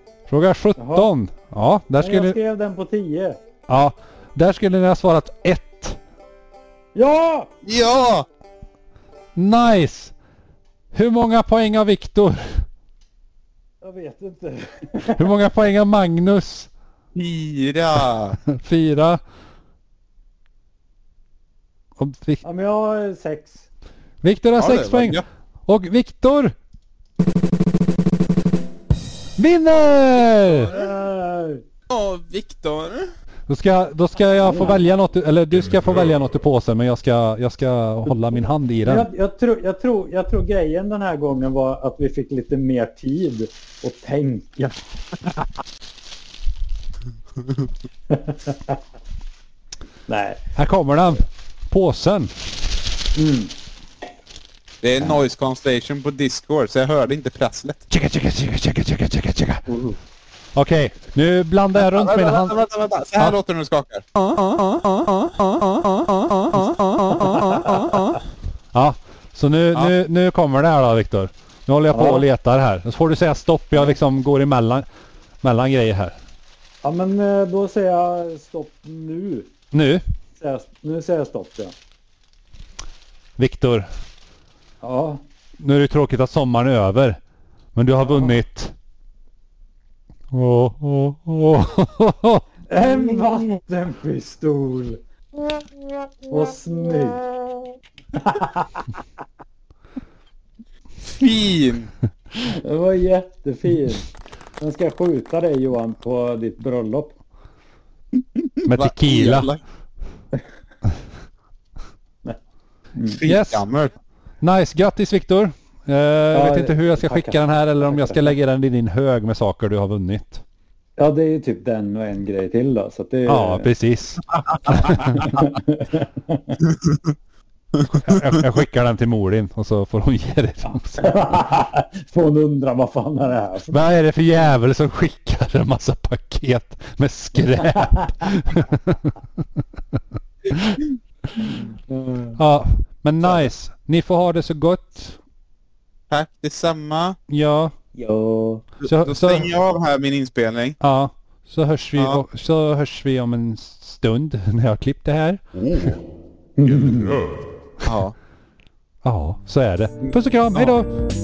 Fråga 17. Ja, där Men jag skulle, skrev den på 10. ja, där skulle ni ha svarat ett. Ja! Ja! Nice! Hur många poäng har Viktor? Jag vet inte. Hur många poäng har Magnus? Fyra! Fyra. Och Vik- Ja, men jag har sex. Viktor har Ja, det sex var poäng. gött. Och Viktor vinner! Äh, Ja, Viktor. Då ska, då ska jag få välja något, eller du ska få välja något i påsen men jag ska, jag ska hålla min hand i den. Jag, jag, tror, jag, tror, jag tror grejen den här gången var att vi fick lite mer tid att tänka. Nej. Här kommer den! Påsen! Mm. Det är noise cancellation på Discord, så jag hörde inte prasslet. Checka, checka, checka, checka, checka, checka, checka. Okej, nu blandar jag runt min hand. vänta. Så här Ja. låter det när du skakar. Ja, så nu, nu, nu kommer det här då Viktor. Nu håller jag på Ja. och letar här. Så får du säga stopp, jag liksom går emellan mellan grejer här. Ja, men eh, då säger jag stopp nu. Nu, Säger jag- Nu säger jag stopp, ja. Viktor. Ja, Nu är det tråkigt att sommaren är över. Men du har vunnit... Åh, åh, åh. En vattenpistol! Och snygg. Fin! Det var jättefint. Den ska skjuta dig Johan på ditt bröllop. Med Vad tequila. elakt. Yes. Gammalt. Nice, grattis Viktor. Eh, jag vet det- inte hur jag ska tackar. skicka den här eller om jag ska Tackar. lägga den i din hög med saker du har vunnit. Ja, det är ju typ den och en grej till då. Så att det är... Ja, precis. jag, jag skickar den till Morin och så får hon ge dig. Får hon undra vad fan är det här för Vad är det för jävel som skickar en massa paket med skräp? ja, men nice. Ni får ha det så gott. Tack detsamma. Ja, Ja. Så- Då så- stänger jag av här min inspelning. ja. Så hörs, vi, Ja. så hörs vi om en stund när jag har klippt det här. En röd. Ja. Ja, så är det. Puss och kram, hej då!